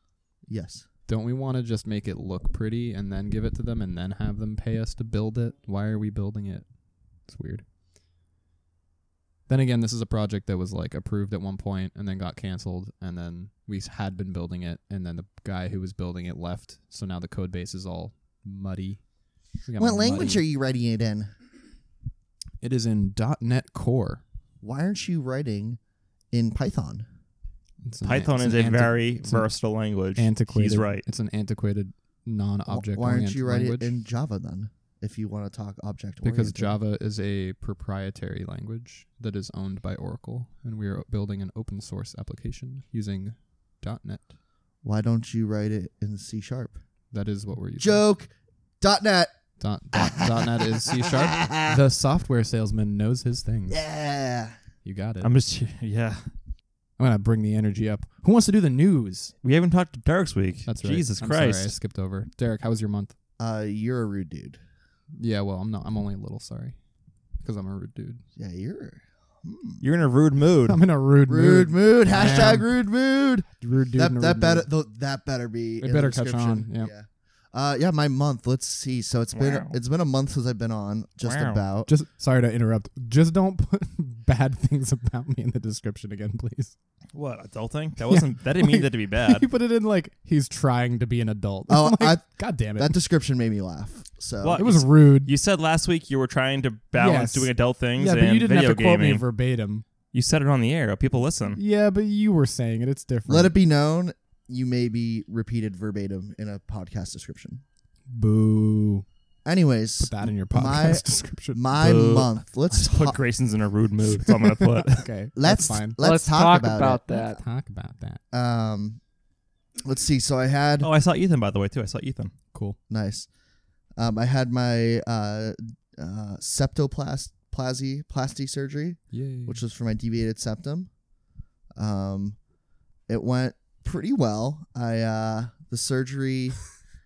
Yes. Don't we want to just make it look pretty and then give it to them and then have them pay us to build it? Why are we building it? It's weird. Then again, this is a project that was like approved at one point and then got canceled, and then we s- had been building it, and then the guy who was building it left, so now the code base is all muddy. We got What language muddy- are you writing it in? It is in .NET Core. Why aren't you writing in Python? It's an- Python it's is an a anti- very it's an versatile language. antiquated. He's right. It's an antiquated non-object. Why aren't you writing language. it in Java then? If you want to talk object Because oriented? Java is a proprietary language that is owned by Oracle, and we are building an open source application using .NET. Why don't you write it in C sharp? That is what we're using. Joke. Dot net. Dot, dot, dot .NET is C sharp. The software salesman knows his thing. Yeah. You got it. I'm I'm, just yeah. gonna bring the energy up. Who wants to do the news? We haven't talked to Derek's week. That's right. Jesus I'm Christ. Sorry, I skipped over. Derek, how was your month? Uh, you're a rude dude. Yeah, well, I'm not. I'm only a little sorry because I'm a rude dude. Yeah, you're. Hmm. You're in a rude mood. I'm in a rude, Rude mood. Hashtag Damn. rude mood. Rude dude. that in a that rude better mood. th- that better be. It in the better catch description. on, yeah. Yeah. Uh, yeah, my month. Let's see. So it's been Wow. it's been a month since I've been on. Just Wow. about. Just sorry to interrupt. Just don't put bad things about me in the description again, please. What adulting? That wasn't. That didn't mean that to be bad. you put it in like he's trying to be an adult. Oh, I'm like, I- God damn it! that description made me laugh. So What? it was rude. You said last week you were trying to balance Yes. doing adult things yeah, and but you didn't have video to quote gaming. me verbatim. you said it on the air. People listen. Yeah, but you were saying it. It's different. Hmm. let it be known, you may be repeated verbatim in a podcast description. Boo! Anyways, Put that in your podcast My- description. my Boo. month. I Let's just put talk. Grayson's in a rude mood. That's all I'm gonna put. okay, Let's that's fine. let's, talk, about, Let's that. talk about that. it. Um, let's see. So I had oh, I saw Ethan by the way too. I saw Ethan. Cool. nice. Um, I had my uh, uh, septoplast plasy plasty surgery. Yay! which was for my deviated septum. Um, it went pretty well. I uh, the surgery